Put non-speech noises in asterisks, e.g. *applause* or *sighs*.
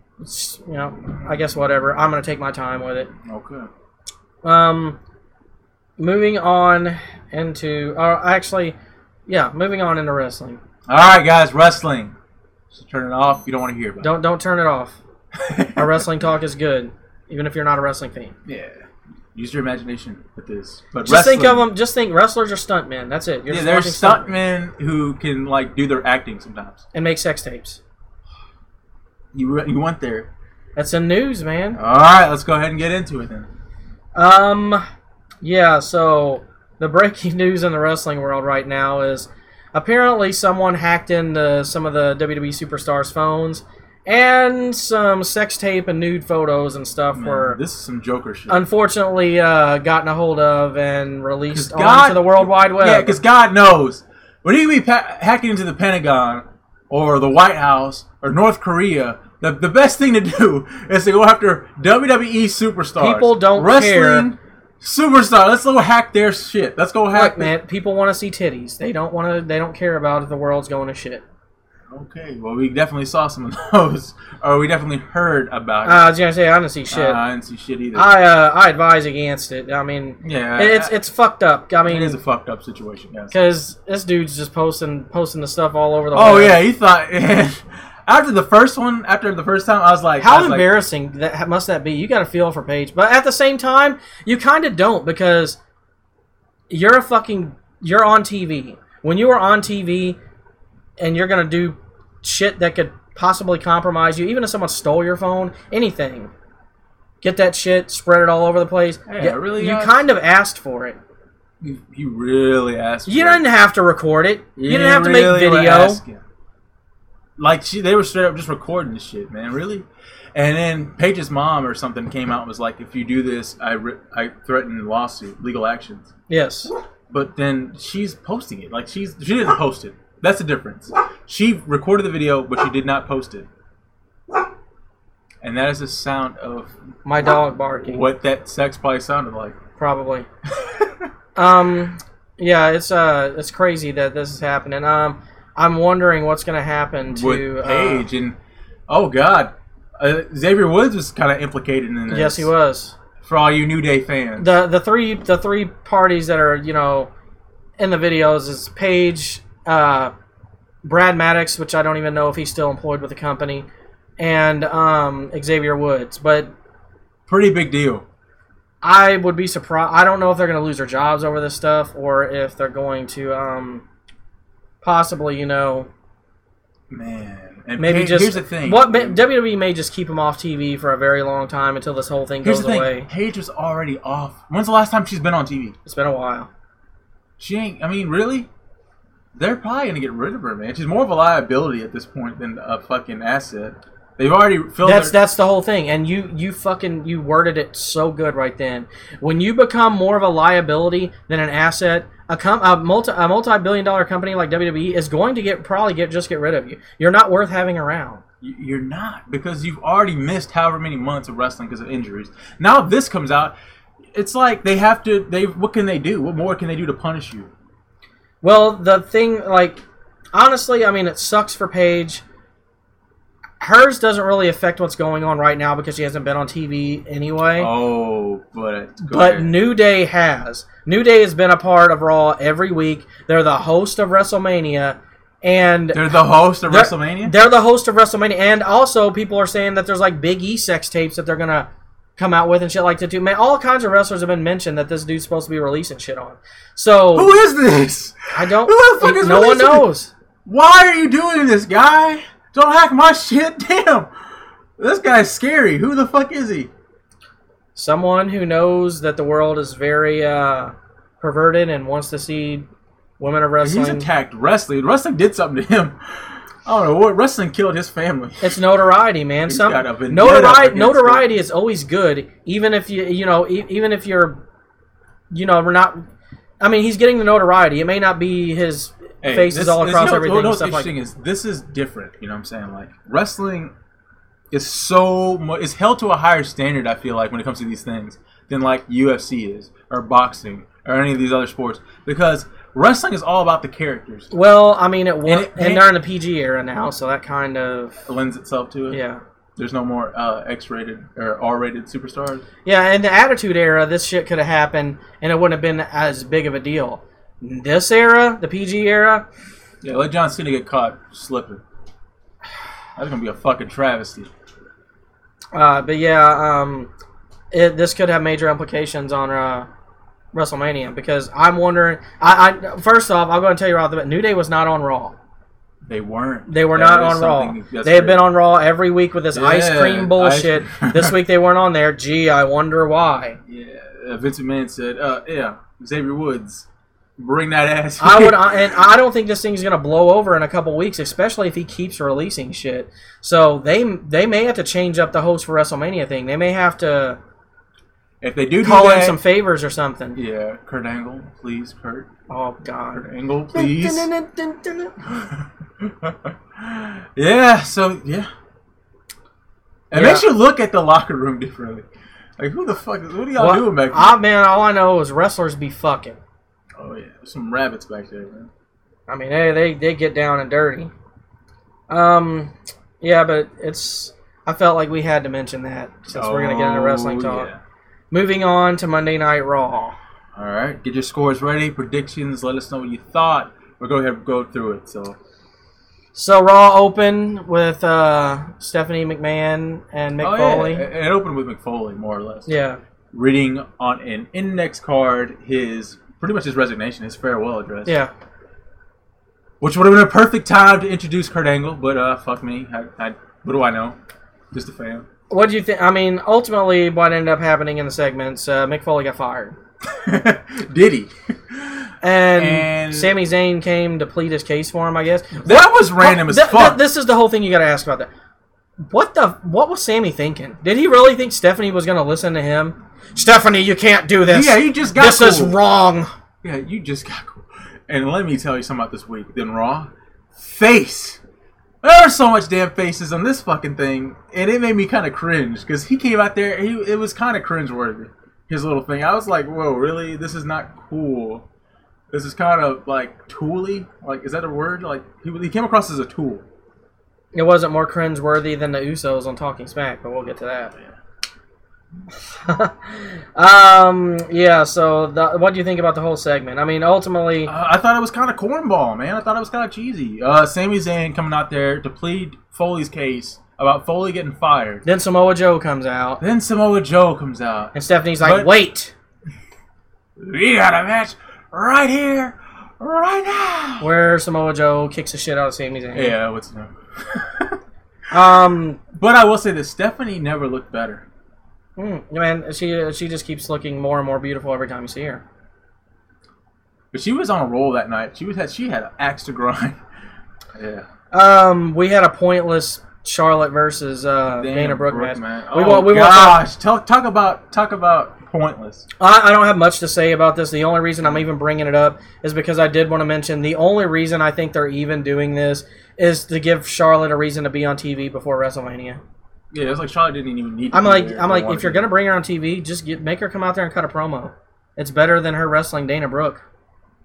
It's, you know, I guess whatever. I'm gonna take my time with it. Okay. Um, moving on into, uh, actually, yeah, moving on into wrestling. All right, guys, wrestling. So turn it off. if You don't want to hear about Don't don't turn it off. *laughs* it. Our wrestling talk is good, even if you're not a wrestling fan. yeah. Use your imagination with this. But Just think of wrestling- them. Just think, wrestlers are stuntmen. That's it. You're Yeah, just there's watching stunt- stuntmen who can like do their acting sometimes. and make sex tapes. You re- you went there. That's the news, man. All right, let's go ahead and get into it then. Um, yeah. So the breaking *laughs* news in the wrestling world right now is apparently someone hacked into some of the WWE superstars' phones, and some sex tape and nude photos and stuff Man, were this is some Joker shit. unfortunately uh, gotten a hold of and released 'Cause God- onto the World Wide Web. Yeah, because God knows when you be pa- hacking into the Pentagon or the White House or North Korea, the, the best thing to do *laughs* is to go after WWE superstars. People don't wrestling superstar. Let's go hack their shit. Let's go hack Look, man, people want to see titties. They don't want to. They don't care about if the world's going to shit. Okay, well we definitely saw some of *laughs* those, or we definitely heard about Uh, I was gonna say I don't see it. shit. Uh, I didn't see shit either. I uh, I advise against it. I mean, yeah, it's I- it's fucked up. I it is a mean, fucked up situation, guys. because this dude's just posting posting the stuff all over the. Oh web. yeah, he thought *laughs* after the first one, after the first time, I was like, I How was like, embarrassing that must that be? You got to feel for Paige, but at the same time, you kind of don't because you're a fucking you're on TV. When you are on TV and you're gonna do shit that could possibly compromise you, even if someone stole your phone, anything, get that shit, spread it all over the place. Yeah, Get- really, You guys? kind of asked for it. You, you really asked. You for it. didn't have to record it. You didn't have to really make were video. asking. Like she, they were straight up just recording this shit, man. Really. And then Paige's mom or something came out and was like, "If you do this, I re- I threaten lawsuit, legal actions." Yes. But then she's posting it. Like she's she didn't post it. That's the difference. She recorded the video, but she did not post it. And that is the sound of My dog barking. what that sex probably sounded like. probably. um, yeah, it's uh, it's crazy that this is happening. Um, I'm wondering what's gonna happen to with uh, Paige and oh god, uh, Xavier Woods was kind of implicated in this. yes, he was. For all you New Day fans, the The three the three parties that are you know in the videos is Paige, uh, Brad Maddox, which I don't even know if he's still employed with the company, and um, Xavier Woods. But pretty big deal. I would be surprised. I don't know if they're going to lose their jobs over this stuff, or if they're going to um, possibly, you know, Man, and maybe Paige- just here's the thing. What ma- WWE E may just keep him off TV for a very long time until this whole thing here's goes the thing. away. Paige was already off. When's the last time she's been on TV? It's been a while. She ain't. I mean, really. They're probably gonna get rid of her, man. She's more of a liability at this point than a fucking asset. They've already filled. That's their, that's the whole thing, and you you fucking you worded it so good right then. When you become more of a liability than an asset, a com- a multi a multi billion dollar company like WWE is going to get probably get just get rid of you. You're not worth having around. You- You're not because you've already missed however many months of wrestling because of injuries. Now this comes out. It's like they have to. They what can they do? What more can they do to punish you? Well, the thing, like, honestly, I mean, it sucks for Paige. Hers doesn't really affect what's going on right now because she hasn't been on TV anyway. Oh, but go but ahead. New Day has. New Day has been a part of Raw every week. They're the host of WrestleMania, and they're the host of they're- WrestleMania. They're the host of WrestleMania, and also people are saying that there's like Big E sex tapes that they're gonna come out with and shit like that too. Man, all kinds of wrestlers have been mentioned that this dude's supposed to be releasing shit on. So Who is this? I don't. who the fuck is no one releasing it? knows. Why are you doing this, guy? Don't hack my shit, *laughs* damn. This guy's scary. Who the fuck is he? someone who knows that the world is very uh, perverted and wants to see women of He's wrestling. attacked wrestling. Wrestling did something to him. I don't know what wrestling killed his family. *laughs* it's notoriety, man. Some got a vendetta notoriety, against notoriety is always good, even if you you know e- even if you're you know we're not. I mean, he's getting the notoriety. It may not be his Hey, face is this- all this- across you know, everything. You and know what's stuff like interesting is this is different. You know what I'm saying? Like wrestling is so much is held to a higher standard. I feel like when it comes to these things than like UFC is or boxing or any of these other sports because wrestling is all about the characters. Well, I mean, it was, and, it- and it- they're in the PG era now, so that kind of It lends itself to it. yeah, There's no more uh, X-rated or R-rated superstars. yeah. In the Attitude era, this shit could have happened, and it wouldn't have been as big of a deal. This era, the PG era, Yeah, let John Cena get caught slipping. *sighs* That's gonna be a fucking travesty. uh, but yeah, um, it, this could have major implications on uh, WrestleMania because I'm wondering. I, I first off, I'll go and tell you right off the bat, New Day was not on Raw. They weren't. They were not That is on Raw. something that's They have been great. on Raw every week with this ice Yeah, cream ice- bullshit. this week they weren't on there. Gee, I wonder why. Yeah, uh, Vince McMahon said, uh, "Yeah, Xavier Woods, bring that ass." I *laughs* here." would, I, and I don't think this thing's gonna blow over in a couple weeks, especially if he keeps releasing shit. So they they may have to change up the host for WrestleMania thing. They may have to if they do call do in that, some favors or something. Yeah, Kurt Angle, please, Kurt. Oh God. Kurt Angle, please. *laughs* yeah. So yeah, it Yeah. makes you look at the locker room differently. Like, who the fuck? Is, what are y'all Well, doing back there? Ah man, all I know is wrestlers be fucking. oh yeah, there's some rabbits back there, man. I mean, they they, they get down and dirty. Um, yeah, but it's. I felt like we had to mention that since we're gonna get into wrestling Oh, talk. yeah. Moving on to Monday Night Raw. All right, get your scores ready, predictions. Let us know what you thought. We're going to have go through it. So So Raw opened with uh, Stephanie McMahon and Mick Oh, yeah, Foley. it- It opened with McFoley, more or less. Yeah. Reading on an index card his pretty much his resignation, his farewell address. yeah, Which would have been a perfect time to introduce Kurt Angle, but uh, fuck me. I, I, what do I know? Just a fan. *laughs* What do you think? I mean, ultimately, what ended up happening in the segments? Uh, Mick Foley got fired, *laughs* Diddy. and, And- Sami Zayn came to plead his case for him. I guess That was random as Oh, Th- th- fuck. this is the whole thing you got to ask about that. What the? What was Sammy thinking? Did he really think Stephanie was going to listen to him? Stephanie, you can't do this. yeah, you just got this cool. is wrong. Yeah, you just got cool. And let me tell you something about this week. Then Raw, face. There were so much damn faces on this fucking thing, and it made me kind of cringe because he came out there. He it was kind of cringeworthy. His little thing. I was like, whoa, really? This is not cool. This is kind of like tooly. Like, is that a word? Like, he he came across as a tool. It wasn't more cringeworthy than the Usos on Talking Smack, but we'll get to that. *laughs* um. Yeah. So, the, what do you think about the whole segment? I mean, ultimately, Uh, I thought it was kind of cornball, man. I thought it was kind of cheesy. Uh, Sami Zayn coming out there to plead Foley's case about Foley getting fired. then Samoa Joe comes out, Then Samoa Joe comes out. and Stephanie's like, But- "Wait, We got a match right here, right now. where Samoa Joe kicks the shit out of Sami Zayn." Yeah, what's new? Um. But I will say this: Stephanie never looked better. mm, man, she she just keeps looking more and more beautiful every time you see her. But she was on a roll that night. She was had she had an axe to grind. *laughs* Yeah, Um, we had a pointless Charlotte versus uh, *laughs* Damn, Dana Brooke, match. man. We oh won't. We won't talk- gosh, talk talk about talk about pointless. I, I don't have much to say about this. The only reason I'm even bringing it up is because I did want to mention the only reason I think they're even doing this is to give Charlotte a reason to be on TV before WrestleMania. Yeah, it's like Charlotte didn't even need. To I'm be like, there. I'm They like, wanted if you're to. gonna bring her on TV, just get, make her come out there and cut a promo. It's better than her wrestling Dana Brooke.